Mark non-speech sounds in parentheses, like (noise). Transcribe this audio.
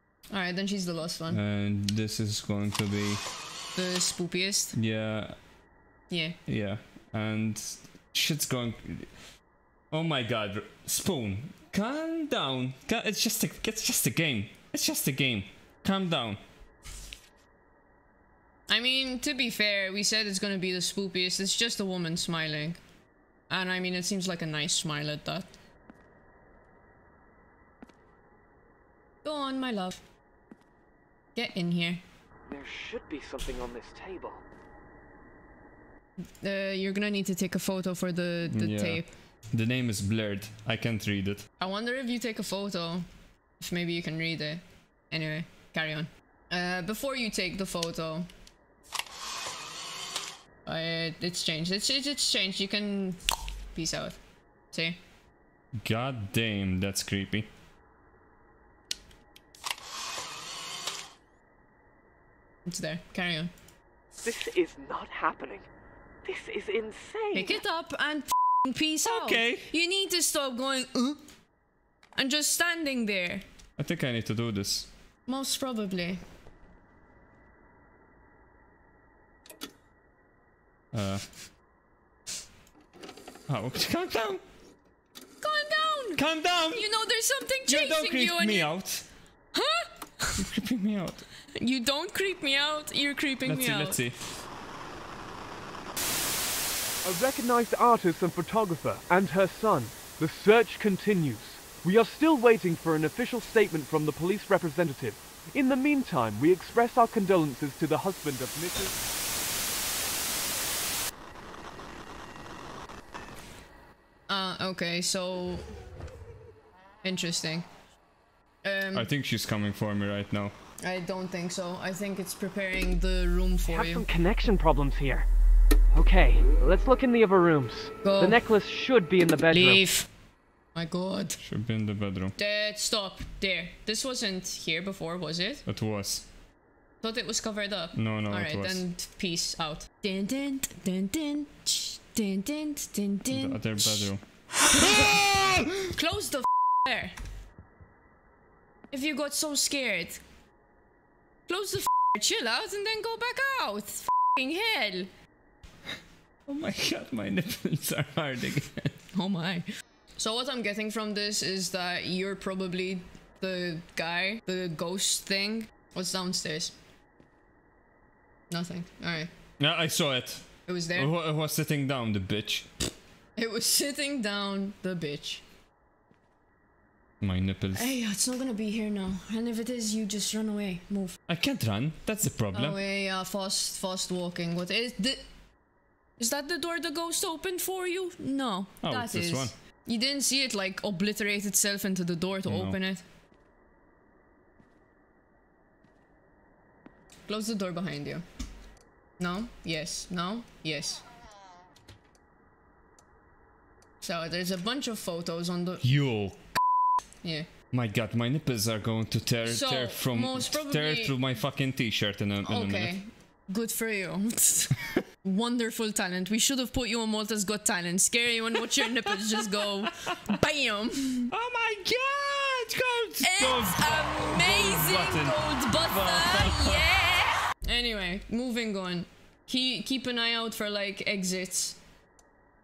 All right, then she's the last one. And this is going to be the spoopiest. yeah Yeah. yeah and shit's going. Oh my god, spoon, calm down. It's just a it's just a game. It's just a game. Calm down. I mean, to be fair, we said it's gonna be the spoopiest. It's just a woman smiling. And I mean, it seems like a nice smile at that. Go on, my love. Get in here. There should be something on this table. Uh, you're gonna need to take a photo for the, the Yeah. tape. The name is blurred. I can't read it. I wonder if you take a photo, if maybe you can read it. Anyway, carry on. Uh, before you take the photo, uh, it's changed. It's, it's it's changed. You can peace out. See? God damn, that's creepy. It's there. Carry on. This is not happening. This is insane. Pick it up and peace out. Okay. You need to stop going uh, and just standing there. I think I need to do this. Most probably. Uh. Oh, calm down. Calm down. Calm down. You know there's something chasing You don't creep you me you- out. Huh? You're creeping me out. (laughs) You don't creep me out. You're creeping Let's me see. out. Let's see. A recognized artist and photographer and her son. The search continues. We are still waiting for an official statement from the police representative. In the meantime, we express our condolences to the husband of Mrs. Uh, okay, so interesting. Um, I think she's coming for me right now. I don't think so. I think it's preparing the room for you. have you. some connection problems here. Okay, let's look in the other rooms. Go. The necklace should be in the bedroom. Leave. My God. Should be in the bedroom. Dad, stop. There. This wasn't here before, was it? It was. Thought it was covered up. No, no, All it right, was. then peace out. Dun dun dun dun ch, dun dun dun The other bedroom. (laughs) Close the f- there. If you got so scared, close the f- chill out and then go back out. F***ing hell. Oh my god, my nipples are hard again. (laughs) Oh my. So what I'm getting from this is that you're probably the guy, the ghost thing. What's downstairs? Nothing. Alright. Yeah, I saw it. It was there. it was sitting down, the bitch. It was sitting down, the bitch. My nipples. Hey, it's not gonna be here now. And if it is, you just run away. Move. I can't run. That's the problem. Oh yeah, yeah, fast, fast walking. What is the? Is that the door the ghost opened for you? No, Oh, that this one. You didn't see it like obliterate itself into the door to No. open it. Close the door behind you. No? Yes. No? Yes. So there's a bunch of photos on the Yo, (laughs) yeah. my god, my nipples are going to tear, So, tear from most tear through my fucking t-shirt in a, in a minute. Good for you. (laughs) Wonderful talent. We should have put you on Malta's Got Talent. Scary and watch your nipples just go BAM! Oh my god! Gold! It's gold. amazing. Gold Buster! Yeah! Anyway, moving on. Keep, keep an eye out for like exits.